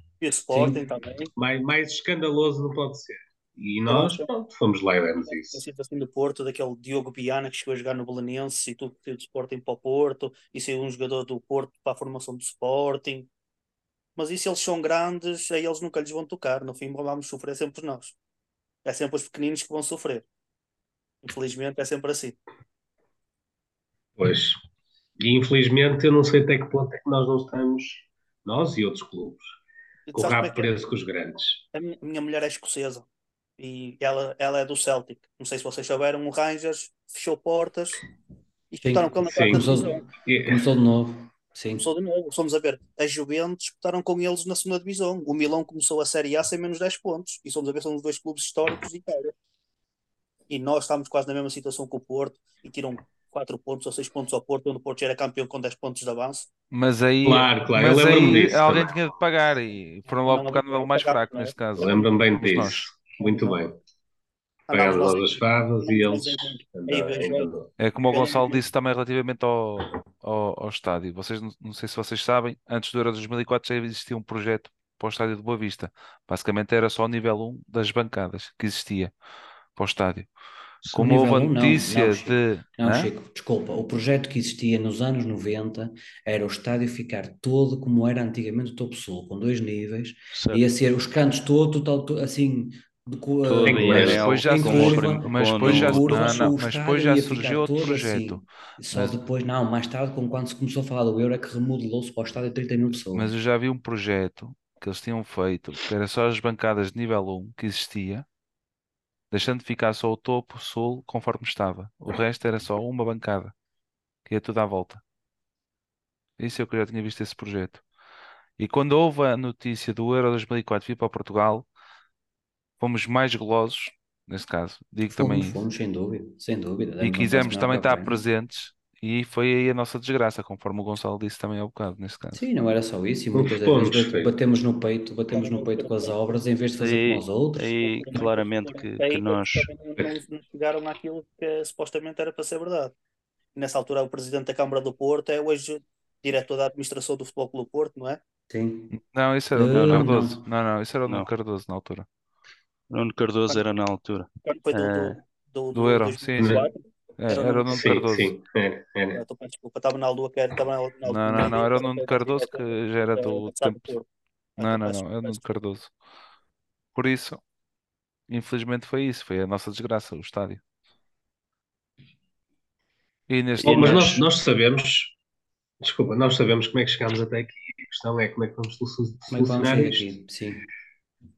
E o Sporting Sim. também. Mais, mais escandaloso não pode ser. E nós, pronto, fomos lá e demos a isso. situação do Porto, daquele Diogo Biana que chegou a jogar no Belenenses e tudo que do Sporting para o Porto, e saiu um jogador do Porto para a formação do Sporting. Mas isso eles são grandes, aí eles nunca lhes vão tocar. No fim vamos sofrer sempre nós. É sempre os pequeninos que vão sofrer. Infelizmente é sempre assim. Pois. E infelizmente eu não sei até que ponto é que nós não estamos, nós e outros clubes, E com o rabo preso com os grandes. A minha, mulher é escocesa e ela, ela é do Celtic. Não sei se vocês souberam, o Rangers fechou portas e disputaram com ele na quarta divisão. E- começou de novo. Sim. Começou de novo. Fomos a ver, a Juventus disputaram com eles na segunda divisão. O Milão começou a Série A sem menos 10 pontos. E fomos a ver, são os dois clubes históricos de Itália. E nós estamos quase na mesma situação que o Porto e tiram 4 pontos ou 6 pontos ao Porto, onde o Porto já era campeão com 10 pontos de avanço. Mas aí, Claro, claro, eu mas aí disso alguém também. tinha de pagar e foram logo buscar nível mais pagar, fraco é? neste caso. Lembro-me bem Fomos nós. disso. Muito bem. Nós nós as favas e eles. É como o Gonçalo disse também relativamente ao, ao, ao estádio. Vocês não, não sei se vocês sabem, antes do Euro 2004 já existia um projeto para o estádio de Boa Vista. Basicamente era só o nível 1 das bancadas que existia para o estádio. Como houve a não, notícia não, Chico. de. Não, Hã? Chico, desculpa. O projeto que existia nos anos 90 era o estádio ficar todo como era antigamente o Topo Sul, com dois níveis. Certo. Ia ser os cantos todos, total, to- assim, de, Todo em Mas depois já curva, mas depois já, não, não, mas depois surgiu outro todo projeto. assim. Só Mas, depois, não, mais tarde, com quando se começou a falar do Euro, é que remodelou-se para o estádio 30 mil mas pessoas. eu já vi um projeto que eles tinham feito, que era só as bancadas de nível 1 que existia, deixando de ficar só o topo sul conforme estava. O resto era só uma bancada, que ia tudo à volta. Isso é o que eu já tinha visto esse projeto. E quando houve a notícia do Euro 2004 vir para Portugal, fomos mais golosos, nesse caso, digo também Fomos, isso, fomos, sem dúvida, sem dúvida. e quisemos também estar presentes, e foi aí a nossa desgraça, conforme o Gonçalo disse também há bocado, nesse caso. Sim, não era só isso, e muitas das vezes batemos no peito, batemos no peito com as obras em vez de fazer Aí, os outros. aí Também claramente que, que nós. não, chegaram àquilo que supostamente era para ser verdade. Nessa altura, o presidente da Câmara do Porto é hoje diretor da administração do Futebol Clube Porto, não é? Sim. Não, isso era o Eh, Nuno não. Cardoso. Não, não, isso era o Nuno não. Cardoso na altura. Nuno Cardoso era na altura. quando foi do, Eh, do, do, Do do Euro, sim, sim. 2004? É, Era o era Nuno Sim, Cardoso. sim, era, era. Desculpa, estava na Aldua, que era, estava na, na Não, não, não, era o Nuno era Cardoso que já era era do tempo. Não, não, não, é o Nuno. Cardoso. Por isso, infelizmente foi isso, foi a nossa desgraça, o estádio. E neste Bom, mas nós, nós sabemos, desculpa, nós sabemos como é que chegámos até aqui. A questão é como é que vamos é que vamos solucionar isto. Sim.